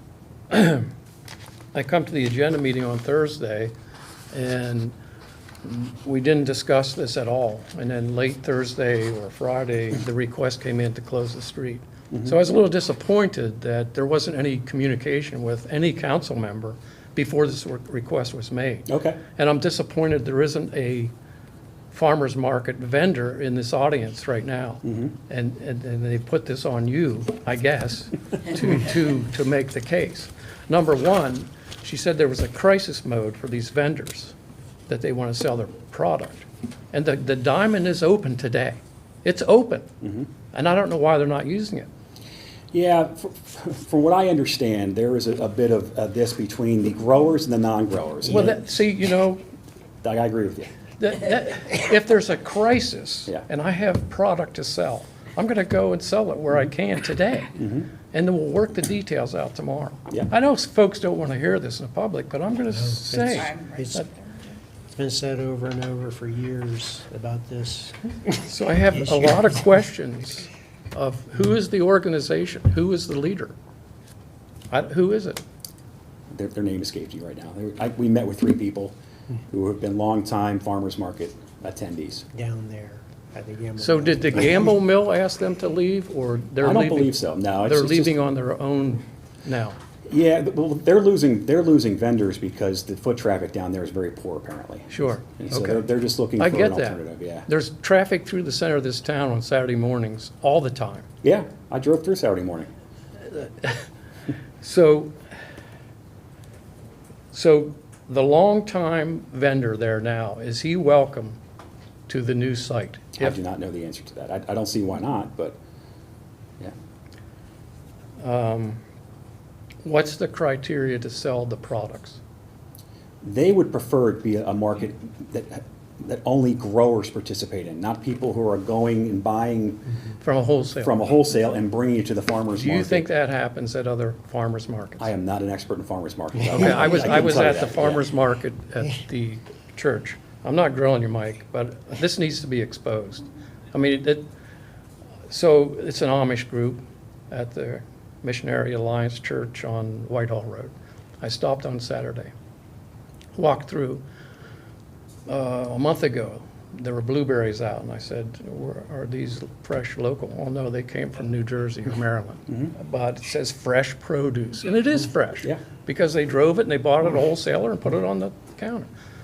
that. I come to the agenda meeting on Thursday, and we didn't discuss this at all. And then late Thursday or Friday, the request came in to close the street. So I was a little disappointed that there wasn't any communication with any council member before this re- request was made. Okay. And I'm disappointed there isn't a farmer's market vendor in this audience right now. And, and, and they put this on you, I guess, to, to, to make the case. Number one, she said there was a crisis mode for these vendors, that they want to sell their product. And the, the diamond is open today. It's open. And I don't know why they're not using it. Yeah, fr- fr- from what I understand, there is a a bit of uh, this between the growers and the non-growers. Well, that, see, you know, Doug, I agree with you. That- that- If there's a crisis Yeah. and I have product to sell, I'm going to go and sell it where Mm-hmm. I can today. And then we'll work the details out tomorrow. Yeah. I know folks don't want to hear this in the public, but I'm going to say, It's it's been said over and over for years about this. so I have a lot of questions of who is the organization? Who is the leader? I- Who is it? Their, their name escapes you right now. They were- I- We met with three people who have been longtime farmers market attendees. down there at the Gamble. So Mill. did the Gamble Mill ask them to leave or they're I leaving? don't believe so, no. it's- They're it's just- leaving on their own now? Yeah, th- well, they're losing, they're losing vendors because the foot traffic down there is very poor apparently. Sure, And so okay. they're, they're just looking for I an get that. alternative, yeah. There's traffic through the center of this town on Saturday mornings all the time. Yeah, I drove through Saturday morning. So, so the longtime vendor there now, is he welcome to the new site? I If- do not know the answer to that. I, I don't see why not, but, yeah. What's the criteria to sell the products? They would prefer it be a a market that, that only growers participate in, not people who are going and buying From a wholesale? from a wholesale and bringing it to the farmer's Mm-hmm. Do market. you think that happens at other farmers markets? I am not an expert in farmer's markets. Okay, I was, I couldn't was tell you at the that, yeah. farmer's market at the church. I'm not grilling you, Mike, but this needs to be exposed. I mean, it, so it's an Amish group at the Missionary Alliance Church on Whitehall Road. I stopped on Saturday, walked through. Uh, a month ago, there were blueberries out, and I said, "Were- are these fresh local? Well, no, they came from New Jersey or Maryland. But it says fresh produce, and it is fresh. Yeah. Because they drove it and they bought it at a wholesaler and put it on the counter.